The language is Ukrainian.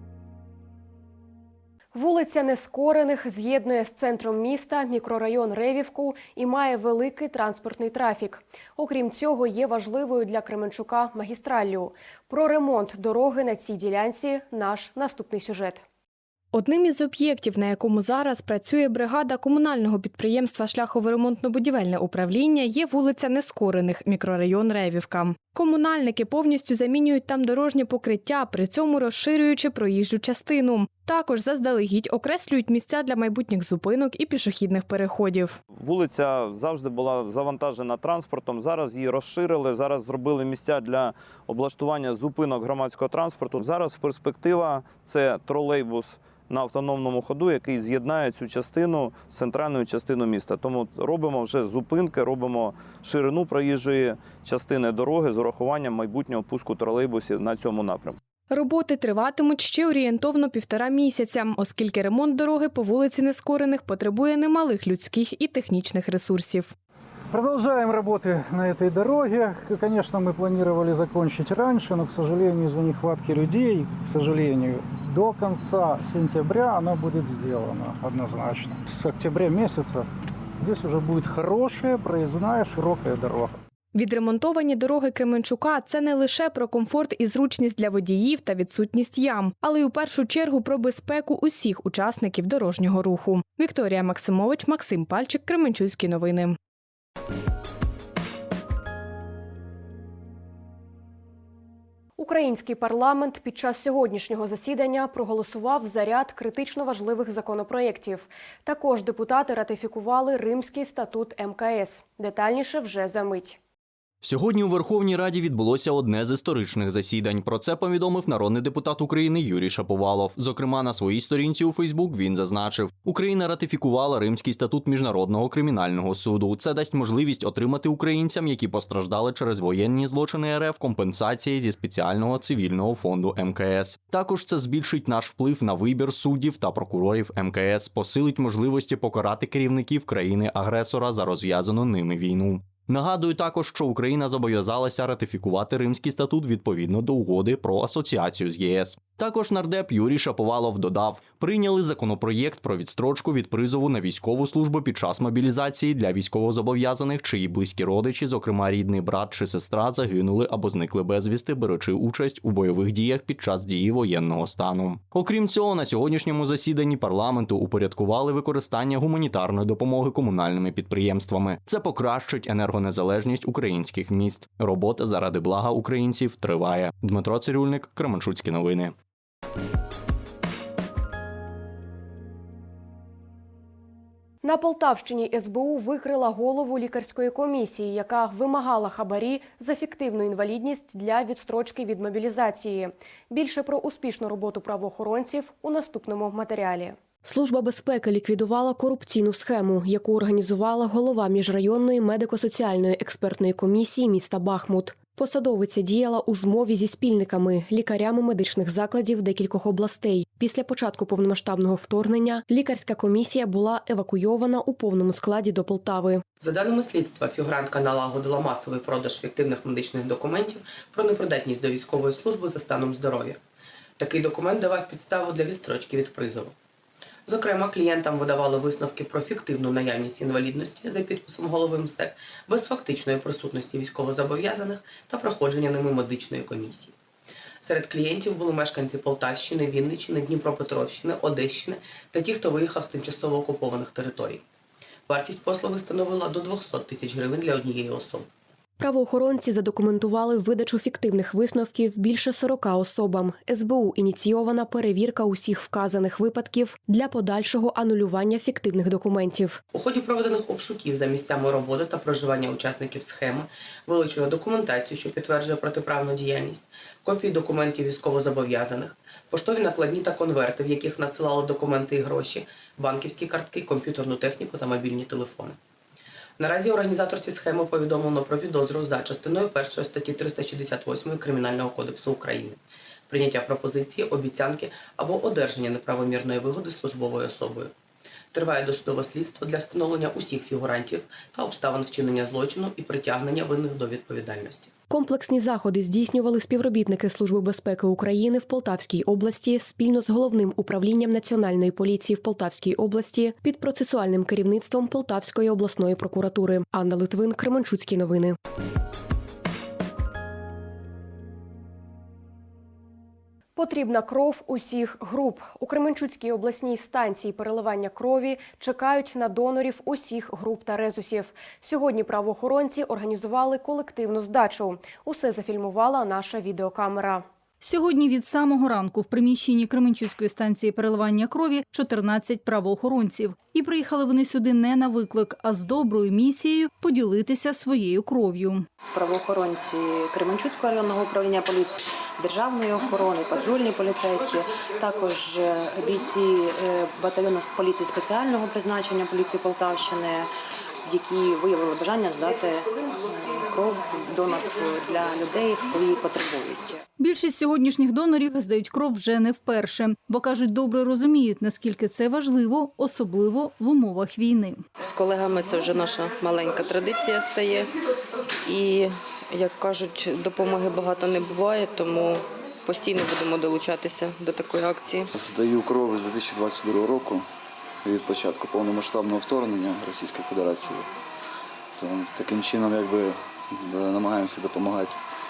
Вулиця Нескорених з'єднує з центром міста мікрорайон Ревівку і має великий транспортний трафік. Окрім цього, є важливою для Кременчука магістраллю. Про ремонт дороги на цій ділянці наш наступний сюжет. Одним із об'єктів, на якому зараз працює бригада комунального підприємства Шляхово-ремонтно-будівельне управління, є вулиця Нескорених, мікрорайон Ревівка. Комунальники повністю замінюють там дорожнє покриття, при цьому розширюючи проїжджу частину. Також заздалегідь окреслюють місця для майбутніх зупинок і пішохідних переходів. Вулиця завжди була завантажена транспортом. Зараз її розширили. Зараз зробили місця для облаштування зупинок громадського транспорту. Зараз перспектива це тролейбус на автономному ходу, який з'єднає цю частину з центральною частиною міста. Тому робимо вже зупинки, робимо ширину проїжджої частини дороги з урахуванням майбутнього пуску тролейбусів на цьому напрямку. Роботи триватимуть ще орієнтовно півтора місяця, оскільки ремонт дороги по вулиці Нескорених потребує немалих людських і технічних ресурсів. Продолжаем работы на этой дороге. Конечно, мы планировали закончить раньше, но, к сожалению, из-за нехватки людей, к сожалению, до конца сентября она будет сделана однозначно. С октября месяца здесь уже будет хорошая проездная широкая дорога. Відремонтовані дороги Кременчука це не лише про комфорт і зручність для водіїв та відсутність ям, але й у першу чергу про безпеку усіх учасників дорожнього руху. Вікторія Максимович, Максим Пальчик, Кременчуцькі новини. Український парламент під час сьогоднішнього засідання проголосував за ряд критично важливих законопроєктів. Також депутати ратифікували Римський статут МКС. Детальніше вже за мить. Сьогодні у Верховній Раді відбулося одне з історичних засідань. Про це повідомив народний депутат України Юрій Шаповалов. Зокрема, на своїй сторінці у Фейсбук він зазначив, Україна ратифікувала Римський статут міжнародного кримінального суду. Це дасть можливість отримати українцям, які постраждали через воєнні злочини РФ, компенсації зі спеціального цивільного фонду МКС. Також це збільшить наш вплив на вибір суддів та прокурорів МКС, посилить можливості покарати керівників країни-агресора за розв'язану ними війну. Нагадую також, що Україна зобов'язалася ратифікувати Римський статут відповідно до угоди про асоціацію з ЄС. Також нардеп Юрій Шаповалов додав: прийняли законопроєкт про відстрочку від призову на військову службу під час мобілізації для військовозобов'язаних, чиї близькі родичі, зокрема рідний брат чи сестра, загинули або зникли безвісти, беручи участь у бойових діях під час дії воєнного стану. Окрім цього, на сьогоднішньому засіданні парламенту упорядкували використання гуманітарної допомоги комунальними підприємствами. Це покращить енергонезалежність українських міст. Робота заради блага українців триває. Дмитро Цирюльник, Кременчуцькі новини. На Полтавщині СБУ викрила голову лікарської комісії, яка вимагала хабарі за фіктивну інвалідність для відстрочки від мобілізації. Більше про успішну роботу правоохоронців у наступному матеріалі. Служба безпеки ліквідувала корупційну схему, яку організувала голова міжрайонної медико-соціальної експертної комісії міста Бахмут. Посадовиця діяла у змові зі спільниками, лікарями медичних закладів декількох областей. Після початку повномасштабного вторгнення лікарська комісія була евакуйована у повному складі до Полтави. За даними слідства, фігурантка налагодила масовий продаж фіктивних медичних документів про непридатність до військової служби за станом здоров'я. Такий документ давав підставу для відстрочки від призову. Зокрема, клієнтам видавали висновки про фіктивну наявність інвалідності за підписом голови МСЕК без фактичної присутності військовозобов'язаних та проходження ними медичної комісії. Серед клієнтів були мешканці Полтавщини, Вінниччини, Дніпропетровщини, Одещини та ті, хто виїхав з тимчасово окупованих територій. Вартість послуги становила до 200 тисяч гривень для однієї особи. Правоохоронці задокументували видачу фіктивних висновків більше 40 особам. СБУ ініційована перевірка усіх вказаних випадків для подальшого анулювання фіктивних документів. У ході проведених обшуків за місцями роботи та проживання учасників схеми вилучено документацію, що підтверджує протиправну діяльність, копії документів військовозобов'язаних, поштові накладні та конверти, в яких надсилали документи і гроші, банківські картки, комп'ютерну техніку та мобільні телефони. Наразі організаторці схеми повідомлено про підозру за частиною 1 статті 368 Кримінального кодексу України. прийняття пропозиції, обіцянки або одержання неправомірної вигоди службовою особою. Триває досудове слідство для встановлення усіх фігурантів та обставин вчинення злочину і притягнення винних до відповідальності. Комплексні заходи здійснювали співробітники Служби безпеки України в Полтавській області спільно з головним управлінням Національної поліції в Полтавській області під процесуальним керівництвом Полтавської обласної прокуратури. Анна Литвин, Кременчуцькі новини. Потрібна кров усіх груп. У Кременчуцькій обласній станції переливання крові чекають на донорів усіх груп та резусів. Сьогодні правоохоронці організували колективну здачу. Усе зафільмувала наша відеокамера. Сьогодні від самого ранку в приміщенні Кременчуцької станції переливання крові 14 правоохоронців. І приїхали вони сюди не на виклик, а з доброю місією поділитися своєю кров'ю. правоохоронці Кременчуцького районного управління поліції, державної охорони, патрульні поліцейські, також е, бійці е, батальйону поліції спеціального призначення поліції Полтавщини, які виявили бажання здати е, кров донорську для людей, хто її потребують. Більшість сьогоднішніх донорів здають кров вже не вперше, бо кажуть, добре розуміють, наскільки це важливо, особливо в умовах війни. З колегами це вже наша маленька традиція стає. І, як кажуть, допомоги багато не буває, тому постійно будемо долучатися до такої акції. Здаю кров з 2022 року від початку повномасштабного вторгнення Російської Федерації. То таким чином якби е, намагаємося допомагати